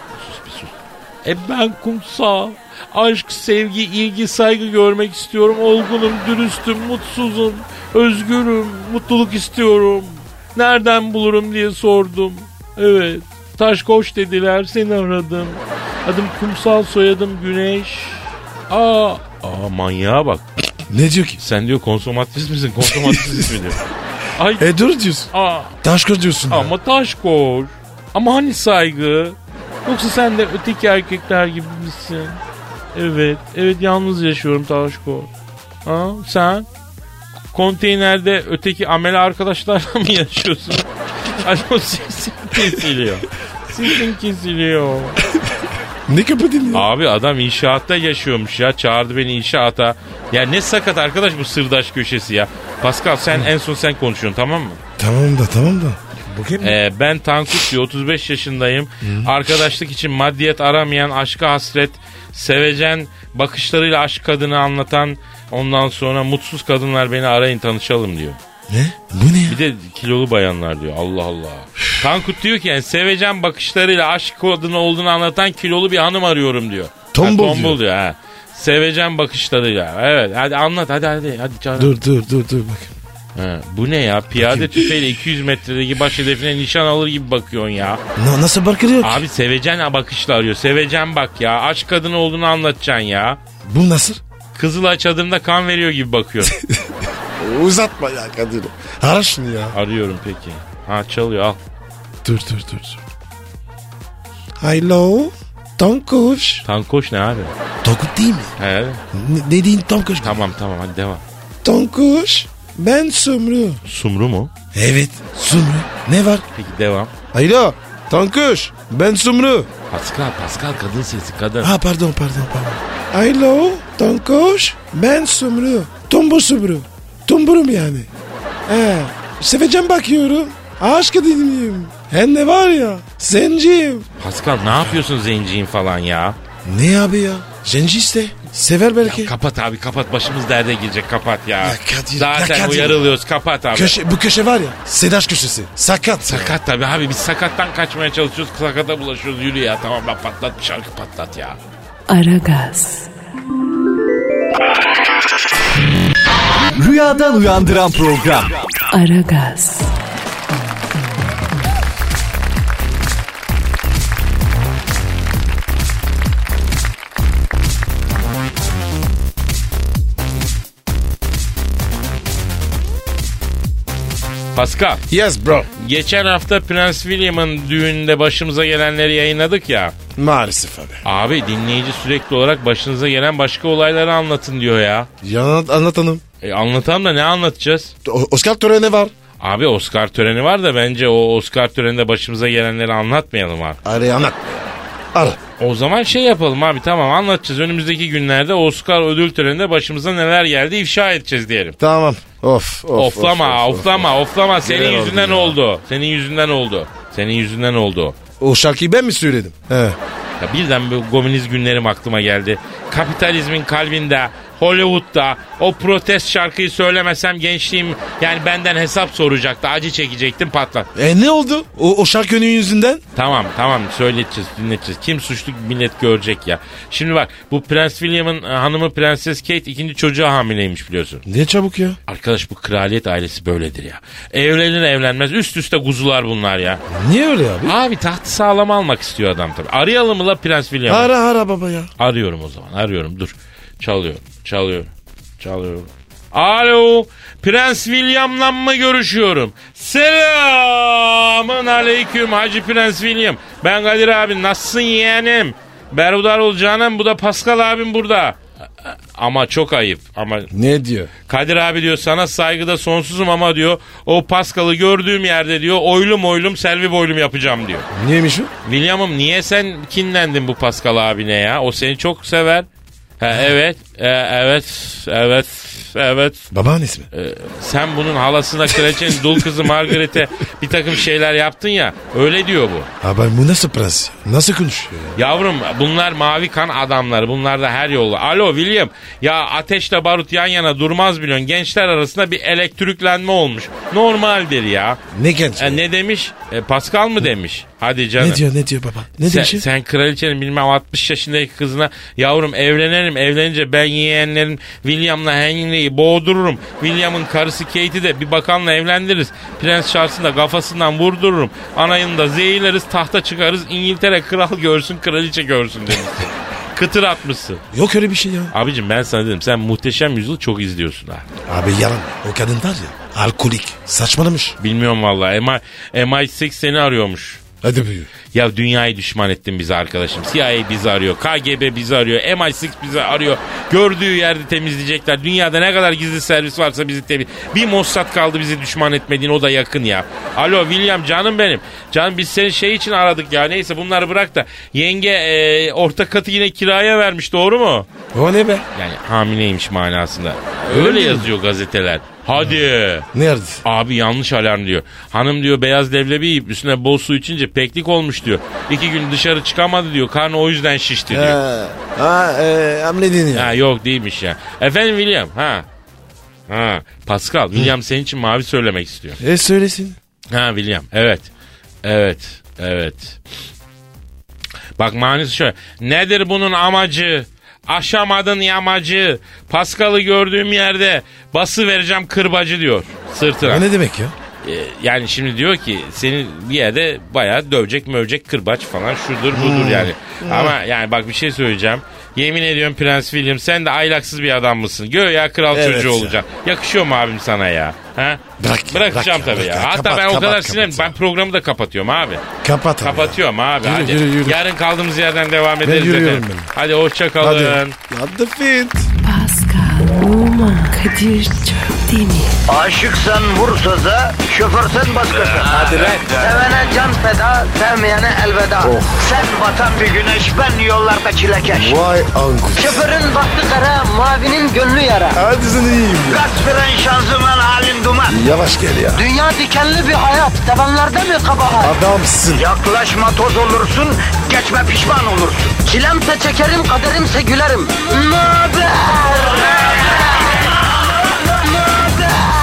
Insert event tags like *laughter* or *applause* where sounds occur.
e ben kumsal. Aşk, sevgi, ilgi, saygı görmek istiyorum. Olgunum, dürüstüm, mutsuzum, özgürüm, mutluluk istiyorum. Nereden bulurum diye sordum. Evet. Taş koş dediler seni aradım. Adım kumsal soyadım güneş. Aa, aa manyağa bak. Ne diyor ki? Sen diyor konsomatris misin? Konsomatris ismi diyor. Ay E dur diyorsun. *laughs* aa, Taş kır diyorsun. ya. ama taş koş. Ama hani saygı? Yoksa sen de öteki erkekler gibi misin? Evet, evet yalnız yaşıyorum taş koş. Ha, sen? Konteynerde öteki amele arkadaşlarla mı yaşıyorsun? Ay o sesin kesiliyor. Sesin kesiliyor. Ne kapatın ya? Abi adam inşaatta yaşıyormuş ya. Çağırdı beni inşaata. Ya ne sakat arkadaş bu sırdaş köşesi ya. Pascal sen en son sen konuşuyorsun tamam mı? Tamam da tamam da. Bakayım. Ee, ben Tankut diyor 35 yaşındayım. Arkadaşlık için maddiyet aramayan, aşka hasret, sevecen bakışlarıyla aşk kadını anlatan ondan sonra mutsuz kadınlar beni arayın tanışalım diyor. Ne? Bu ne ya? Bir de kilolu bayanlar diyor. Allah Allah. Tankut diyor ki yani sevecen bakışlarıyla aşk kadını olduğunu anlatan kilolu bir hanım arıyorum diyor. Tombul ha, diyor. tombul diyor. ha. Sevecen bakışlarıyla. Evet hadi anlat hadi hadi. hadi canım. Dur dur dur dur bak. Ha, bu ne ya? Piyade tüfeğiyle 200 metredeki baş hedefine nişan alır gibi bakıyorsun ya. Na, nasıl bakılıyor? Abi sevecen bakışla arıyor. Sevecen bak ya. Aşk kadını olduğunu anlatacaksın ya. Bu nasıl? Kızıl aç adımda kan veriyor gibi bakıyor. *laughs* Uzatma ya Kadir. Ara şunu ya. Arıyorum peki. Ha çalıyor al. Dur dur dur. dur. Hello. Tonkuş. Tankoş ne abi? Tonkuş değil mi? He, Ne, dediğin Tonkuş. tamam tamam hadi devam. Tonkuş. Ben Sumru. Sumru mu? Evet Sumru. Ne var? Peki devam. Alo. Tonkuş. Ben Sumru. Pascal Pascal kadın sesi kadın. Ha pardon pardon pardon. Alo. Tonkuş. Ben Sumru. Tumbu Sumru. Tumburum yani. He. Seveceğim bakıyorum. Aşk dinleyeyim. Hem ne var ya. Zenciyim. Pascal ne yapıyorsun zenciğin falan ya? Ne abi ya? Zenci iste. Sever belki. Kapat abi kapat başımız derde girecek kapat ya. Ya Kadir, Zaten ya Kadir. uyarılıyoruz kapat abi. Köşe, bu köşe var ya. Sedaş köşesi. Sakat. Sakat. Sakat tabii abi biz sakattan kaçmaya çalışıyoruz. Sakata bulaşıyoruz yürü ya tamam lan patlat bir şarkı patlat ya. Aragaz, Rüyadan uyandıran program. Aragaz, Pascal Yes bro. geçen hafta Prens William'ın düğününde başımıza gelenleri yayınladık ya. Maalesef abi. Abi dinleyici sürekli olarak başınıza gelen başka olayları anlatın diyor ya. Ya anlatanım. E, anlatalım da ne anlatacağız? O- Oscar töreni var. Abi Oscar töreni var da bence o Oscar töreninde başımıza gelenleri anlatmayalım abi. Araya anlat. Al. O zaman şey yapalım abi tamam anlatacağız. Önümüzdeki günlerde Oscar ödül töreninde başımıza neler geldi ifşa edeceğiz diyelim. Tamam. Of. of oflama, of, of, oflama, oflama. Senin Neler oldu yüzünden ya? oldu. Senin yüzünden oldu. Senin yüzünden oldu. O şarkıyı ben mi söyledim? He. Ya birden bu komünist günlerim aklıma geldi. Kapitalizmin kalbinde, Hollywood'da o protest şarkıyı söylemesem gençliğim yani benden hesap soracaktı. Acı çekecektim patlat. E ne oldu? O, o şarkının yüzünden? Tamam tamam söyleteceğiz dinleteceğiz. Kim suçlu millet görecek ya. Şimdi bak bu Prens William'ın e, hanımı Prenses Kate ikinci çocuğa hamileymiş biliyorsun. Ne çabuk ya? Arkadaş bu kraliyet ailesi böyledir ya. Evlenir evlenmez üst üste kuzular bunlar ya. Niye öyle abi? Abi tahtı sağlam almak istiyor adam tabii. Arayalım mı la Prens William'ı? Ara ara baba ya. Arıyorum o zaman arıyorum dur. Çalıyor çalıyor çalıyor. Alo Prens William'la mı görüşüyorum? Selamın aleyküm Hacı Prens William. Ben Kadir abi nasılsın yeğenim? Berudar ol canım bu da Pascal abim burada. Ama çok ayıp ama Ne diyor? Kadir abi diyor sana saygıda sonsuzum ama diyor o Pascal'ı gördüğüm yerde diyor oylum oylum selvi boylum yapacağım diyor. Neymiş o? William'ım niye sen kinlendin bu Pascal abine ya? O seni çok sever. Ha, evet, e, evet, evet, evet. Babaannesi mi? E, sen bunun halasına kraliçenin dul kızı Margaret'e bir takım şeyler yaptın ya. Öyle diyor bu. Abi bu nasıl prens? ya? Nasıl konuşuyor ya? Yavrum bunlar mavi kan adamları. Bunlar da her yolla. Alo William. Ya ateşle barut yan yana durmaz biliyorsun. Gençler arasında bir elektriklenme olmuş. Normaldir ya. Ne genç? E, ne demiş? E, Pascal mı demiş? Hadi canım. Ne diyor ne diyor baba? Ne Sen, diyor şimdi? sen kraliçenin bilmem 60 yaşındaki kızına yavrum evlenelim evlenince ben yeğenlerim William'la Henry'yi boğdururum. William'ın karısı Kate'i de bir bakanla evlendiririz. Prens Charles'ın da kafasından vurdururum. Anayını da zehirleriz tahta çıkarız. İngiltere kral görsün kraliçe görsün demişsin. *laughs* Kıtır atmışsın. Yok öyle bir şey ya. Abicim ben sana dedim sen muhteşem yüzyıl çok izliyorsun ha. Abi yalan. O kadın var ya alkolik. Saçmalamış. Bilmiyorum vallahi MI, MI6 seni arıyormuş. Hadi buyur. Ya dünyayı düşman ettin bize arkadaşım. CIA bizi arıyor, KGB bizi arıyor, MI6 bizi arıyor. Gördüğü yerde temizleyecekler. Dünyada ne kadar gizli servis varsa bizi temiz. Bir Mossad kaldı bizi düşman etmediğin o da yakın ya. Alo William canım benim. Canım biz seni şey için aradık ya. Neyse bunları bırak da. Yenge e, orta katı yine kiraya vermiş doğru mu? O ne be? Yani hamileymiş manasında. Öyle yazıyor gazeteler. Hadi. Nerede? Abi yanlış alarm diyor. Hanım diyor beyaz devlebi yiyip üstüne bol su içince peklik olmuş diyor. İki gün dışarı çıkamadı diyor. Karnı o yüzden şişti diyor. Ha, e, hamledin ya. Ha yok değilmiş ya. Efendim William ha. Ha Pascal William senin için mavi söylemek istiyor. E söylesin. Ha William evet. Evet. Evet. Bak manisi şöyle. Nedir bunun amacı? Aşamadın yamacı. Paskal'ı gördüğüm yerde bası vereceğim kırbacı diyor sırtına. O ne demek ya? E, yani şimdi diyor ki seni bir yerde bayağı dövecek mövecek kırbaç falan şudur Hmm. budur yani. Ama yani bak bir şey söyleyeceğim. Yemin ediyorum Prens William sen de aylaksız bir adam mısın? Gör ya kral Evet çocuğu ya. olacaksın. Yakışıyor mu abim sana ya? Ha? Bırak ya, Bırakacağım bırak ya, tabii ya. bırak ya. Hatta Kapat, ben o kapat, kadar kapat sinirim. ya. Ben programı da kapatıyorum abi. Kapat abi. Kapatıyorum abi. Yürü, hadi. yürü, yürü. Yarın kaldığımız yerden devam ederiz yürüyorum efendim. ben. Hadi Hadi. hoşçakalın. Hadi fit. Pascal, Oman, Kadir çok değil mi? Aşıksan vursa da, şoförsen başkasın. Hadi Sevene can feda, sevmeyene elveda. Sen batan bir güneş, ben yollarda çilekeş. Vay anku. Şoförün baktı kara, mavinin gönlü yara. Hadi sen iyiyim ya. Kasperen şanzıman halin duman. Yavaş gel ya. Dünya dikenli bir hayat, sevenlerde mi kabahar? Adamsın. Yaklaşma toz olursun, geçme pişman olursun. Çilemse çekerim, kaderimse gülerim. Möber!